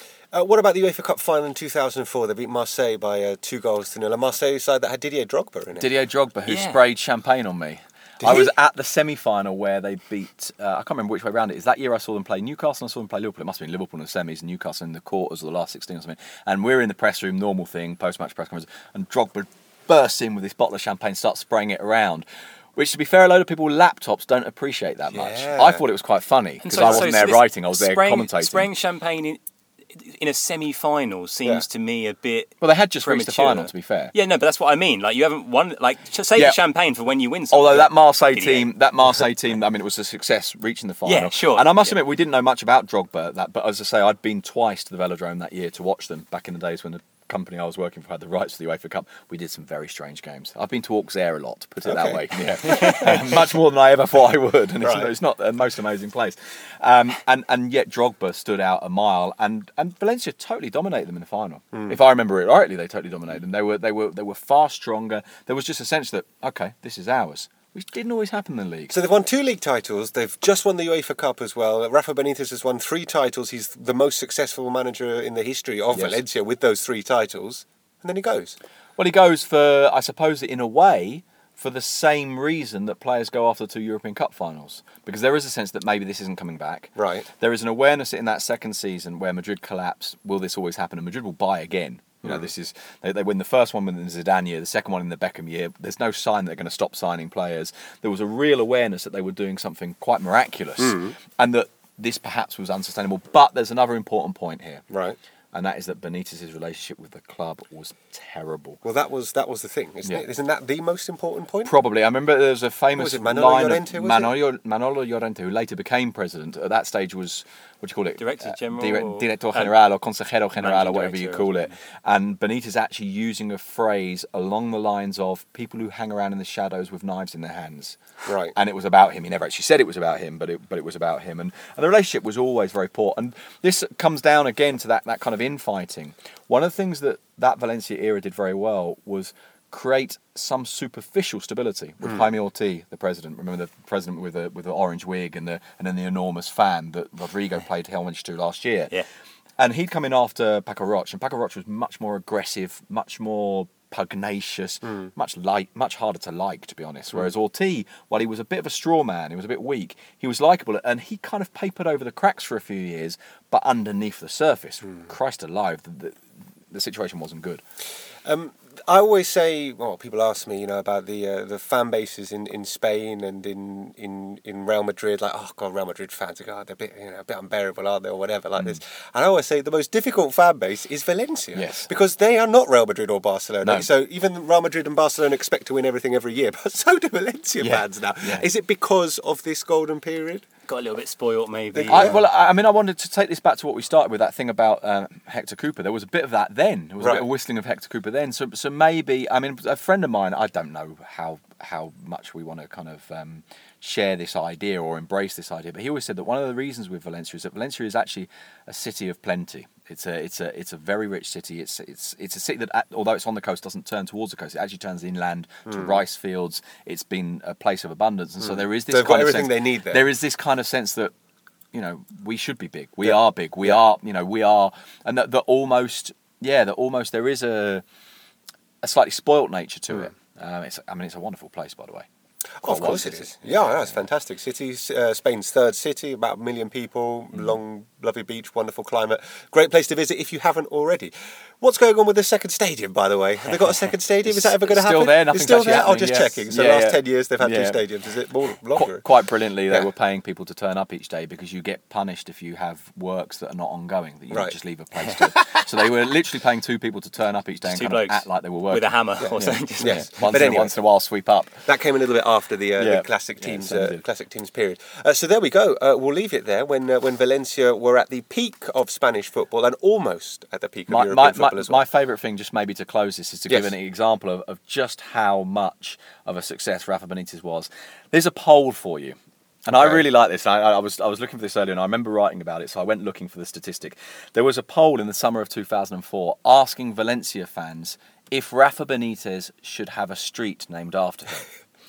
Uh, what about the UEFA Cup final in 2004? They beat Marseille by uh, two goals to nil. A Marseille side that had Didier Drogba in it. Didier Drogba, who Yeah. sprayed champagne on me. Did I was at the semi-final where they beat. Uh, I can't remember which way around it is. That year I saw them play Newcastle. and I saw them play Liverpool. It must have been Liverpool in the semis, and Newcastle in the quarters of the last sixteen or something. And we're in the press room, normal thing, post-match press conference, and Drogba bursts in with this bottle of champagne, starts spraying it around. Which, to be fair, a load of people with laptops don't appreciate that much. Yeah. I thought it was quite funny because so- I wasn't so there writing; I was there spraying, commentating. Spraying champagne in, in a semi-final seems Yeah. to me a bit. Well, they had just reached the final, to be fair. Yeah, no, but that's what I mean. Like you haven't won. Like save Yeah. the champagne for when you win. Something. Although that Marseille Idiot. team, that Marseille team, I mean, it was a success reaching the final. Yeah, sure, And I must yeah. admit, we didn't know much about Drogba. at That, but as I say, I'd been twice to the Velodrome that year to watch them back in the days when the company I was working for had the rights for the UEFA Cup. We did some very strange games. I've been to Auxerre a lot, to put it that way. Yeah, much more than I ever thought I would. And it's, Right. it's not the most amazing place. Um, and and yet Drogba stood out a mile, and and Valencia totally dominated them in the final. Hmm. If I remember it rightly, they totally dominated them. They were they were they were far stronger. There was just a sense that okay, this is ours. Which didn't always happen in the league. So they've won two league titles. They've just won the UEFA Cup as well. Rafa Benitez has won three titles. He's the most successful manager in the history of Yes. Valencia with those three titles. And then he goes. Well, he goes for, I suppose, in a way, for the same reason that players go after two European Cup finals. Because there is a sense that maybe this isn't coming back. Right. There is an awareness in that second season where Madrid collapsed. Will this always happen? And Madrid will buy again. You know, this is they, they win the first one within the Zidane year, the second one in the Beckham year. There's no sign they're going to stop signing players. There was a real awareness that they were doing something quite miraculous, hmm. and that this perhaps was unsustainable. But there's another important point here, Right. and that is that Benitez's relationship with the club was terrible. Well, that was that was the thing, isn't Yeah. it? Isn't that the most important point? Probably. I remember there was a famous was it, Manolo line Llorente, of was it? Manolo, Manolo Llorente, who later became president. At that stage was what do you call it? Director Uh, General dire- or- Director uh, General or Consejero General or whatever you call it. And Benitez actually using a phrase along the lines of people who hang around in the shadows with knives in their hands. Right. And it was about him. He never actually said it was about him, but it but it was about him. And, and the relationship was always very poor. And this comes down again to that, that kind of infighting. One of the things that that Valencia era did very well was create some superficial stability with hmm. Jaime Ortí, the president. Remember the president with the with the orange wig and the and then the enormous fan that Rodrigo played homage to last year. Yeah. And he'd come in after Paco Roig, and Paco Roig was much more aggressive, much more pugnacious, hmm. much like, much harder to like, to be honest. Hmm. Whereas Ortí, while he was a bit of a straw man, he was a bit weak, he was likable, and he kind of papered over the cracks for a few years. But underneath the surface, Christ alive, the, the, the situation wasn't good. Um, I always say, well, people ask me, you know, about the uh, the fan bases in, in Spain and in, in, in Real Madrid, like, oh god, Real Madrid fans are God, they're a bit, you know, a bit unbearable, aren't they, or whatever, like this. And I always say the most difficult fan base is Valencia, Yes. because they are not Real Madrid or Barcelona. No. So even Real Madrid and Barcelona expect to win everything every year, but so do Valencia Yeah. fans now. Yeah. Is it because of this golden period? Got a little bit spoilt, maybe. I, well, I I mean, I wanted to take this back to what we started with that thing about um, Hector Cúper. There was a bit of that then. There was a bit of whistling of Hector Cúper then. So, so maybe, I mean, a friend of mine. I don't know how how much we want to kind of um, share this idea or embrace this idea, but he always said that one of the reasons with Valencia is that Valencia is actually a city of plenty. It's a it's a it's a very rich city. It's it's it's a city that although it's on the coast doesn't turn towards the coast. It actually turns inland to rice fields. It's been a place of abundance, and so there is this. Hmm. They've got kind of everything sense- they need there. There is this kind of sense that you know we should be big. We Yeah. are big. We are you know we are, and that, that almost yeah that almost there is a a slightly spoilt nature to it. Um, it's I mean it's a wonderful place by the way. Oh, of course it is. it city. is. Yeah, no, it's a fantastic city. Uh, Spain's third city, about a million people, Mm. long, lovely beach, wonderful climate. Great place to visit if you haven't already. What's going on with the second stadium, by the way? Have they got a second stadium? Is that ever going to happen? still there, It's nothing's still actually there. Oh, happening, just yes. checking. So Yeah, last yeah. ten years they've had Yeah. two stadiums. Is it more Qu- quite brilliantly, they were paying people to turn up each day because you get punished if you have works that are not ongoing that you Right. just leave a place to. so they were literally paying two people to turn up each day and two kind of act like they were working with a hammer or Yeah. something. just- Yes. Once, But in, a- anyway. once in a while, sweep up. That came a little bit after the, uh, Yeah. the classic teams certainly uh, classic teams period. Uh, so there we go. Uh, we'll leave it there. When uh, when Valencia were at the peak of Spanish football and almost at the peak of my, European my, football my, as well. my favourite thing, just maybe to close this, is to give an example of, of just how much of a success Rafa Benitez was. There's a poll for you. And I really like this. I, I was I was looking for this earlier, and I remember writing about it. So I went looking for the statistic. There was a poll in the summer of 2004 asking Valencia fans if Rafa Benitez should have a street named after him.